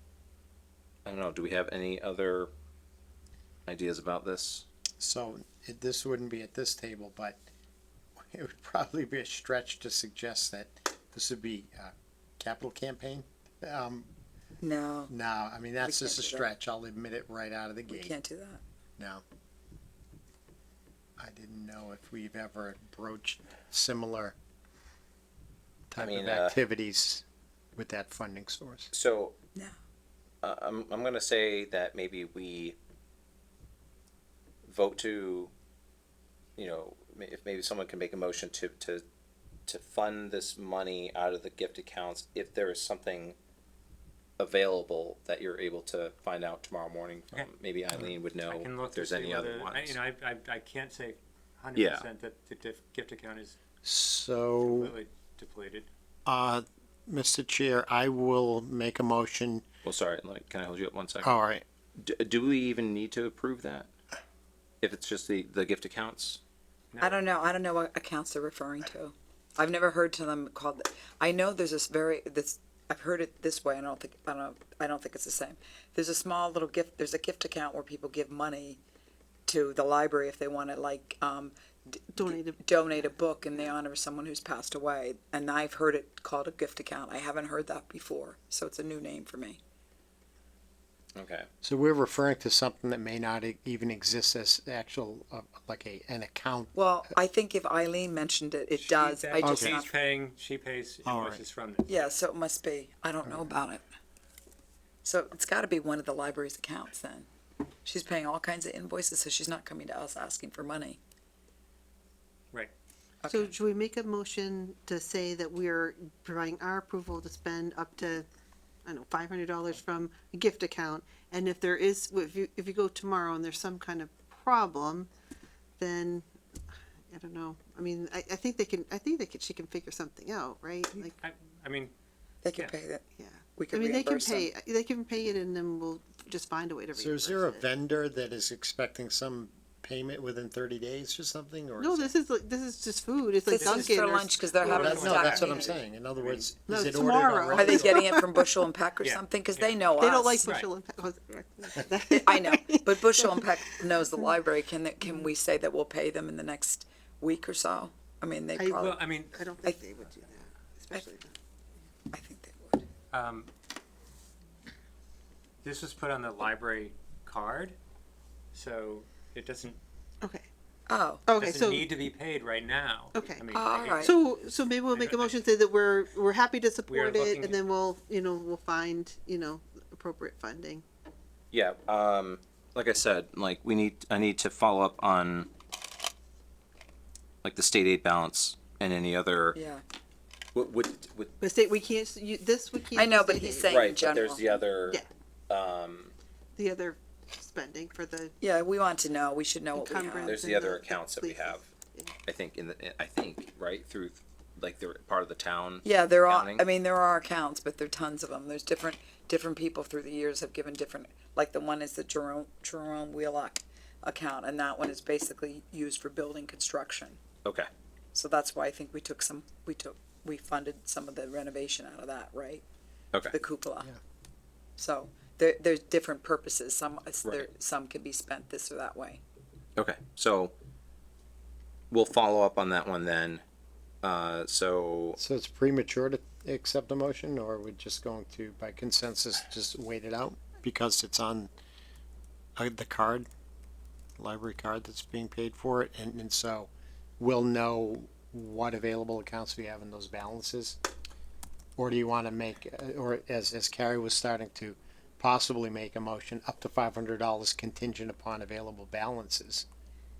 do we have any other ideas about this? So it, this wouldn't be at this table, but it would probably be a stretch to suggest that this would be uh capital campaign. Um, No, no, I mean, that's We just a can't do that. stretch. I'll admit it right out of the we gate. can't do that. No. I didn't know if we've ever broached similar type mean, of uh, activities with that funding source. So. No. Uh, I'm, I'm gonna say that maybe we vote to, you know, ma- if maybe someone can make a motion to, to, to fund this money out of the gift accounts, if there is something available that you're able to find out tomorrow morning, from- Okay. maybe Eileen would know I can look if to there's see any other whether- ones. I- You know, I, I, I can't say hundred Yeah. percent that the dif- gift account is So, completely depleted. uh, Mr. Chair, I will make a motion. Well, sorry, like, can I hold you up one second? All right. Do, do we even need to approve that? If it's just the, the gift accounts? I don't know. I don't know what accounts they're referring to. I've never heard to them called. I know there's this very this. I've heard it this way. I don't think I don't. I don't think it's the same. There's a small little gift. There's a gift account where people give money to the library if they want to like um, d- Donate a- donate a book in the honor of someone who's passed away. And I've heard it called a gift account. I haven't heard that before, so it's a new name for me. Okay. So we're referring to something that may not e- even exist as actual, uh, like a, an account. Well, I think if Eileen mentioned it, it She- does. I that- just She's not, paying, she pays All right. invoices from this. yeah, so it must be. I don't know about it. So it's got to be one of the library's accounts then. She's paying all kinds of invoices, so she's not coming to us asking for money. Right. So should we make a motion to say that we're providing our approval to spend up to, I don't know, five hundred dollars from a gift account? And if there is, if you, if you go tomorrow and there's some kind of problem, then, I don't know. I mean, I, I think they can, I think they could, she can figure something out, right? Like, I, I mean, They can Yeah. pay that. yeah. We I could mean, they can reimburse them. pay, they can pay it and then we'll just find a way to So reimburse is there a it. vendor that is expecting some payment within thirty days or something, or? No, is it- this is, like this is just food. It's like This Dunkin' is for or lunch because they're No, having a that's, no, that's staff what I'm meeting. saying. In other words, No, is it ordered tomorrow. already? Are they getting it from Bushel and Peck or Yeah. something? Because they know us. They don't like Right. Bushel and Peck. I know, but Bushel and Peck knows the library. Can that, can we say that we'll pay them in the next week or so? I mean, they I- probably, well, I mean, I don't think they would do that, especially. I think they would. um, this was put on the library card, so it doesn't, Okay, Oh, okay, doesn't so, need to be paid right now. Okay. I mean, All I right. guess- so, so maybe we'll make a motion to say that we're, we're happy to support it looking- and then we'll, you know, we'll find, you know, appropriate funding. Yeah, um, like I said, like we need, I need to follow up on like the state aid balance and any other, yeah. would, would, would, But state, we can't, s- you, this we can't. I know, but state he's aid. saying- in right, but there's general. the other, Yeah, um, the other spending for the Yeah, we want to know. We should know what we have. encumbrance. there's the and other accounts that we have. I think in the, I think, right, through, like they're part of the town. Yeah, there are. Accounting. I mean, there are accounts, but there are tons of them. There's different different people through the years have given different. Like the one is the Jerome Jerome Wheelock account, and that one is basically used for building construction. Okay, So that's why I think we took some. We took we funded some of the renovation out of that, right? okay, The cupola. So there, there's different purposes. Some uh, there, Right. some can be spent this or that way. okay, so we'll follow up on that one then. Uh, so, So it's premature to accept a motion, or we're just going to, by consensus, just wait it out because it's on uh, the card, library card that's being paid for it, and, and so we'll know what available accounts we have in those balances? Or do you want to make, uh, or as, as Carrie was starting to possibly make a motion, up to five hundred dollars contingent upon available balances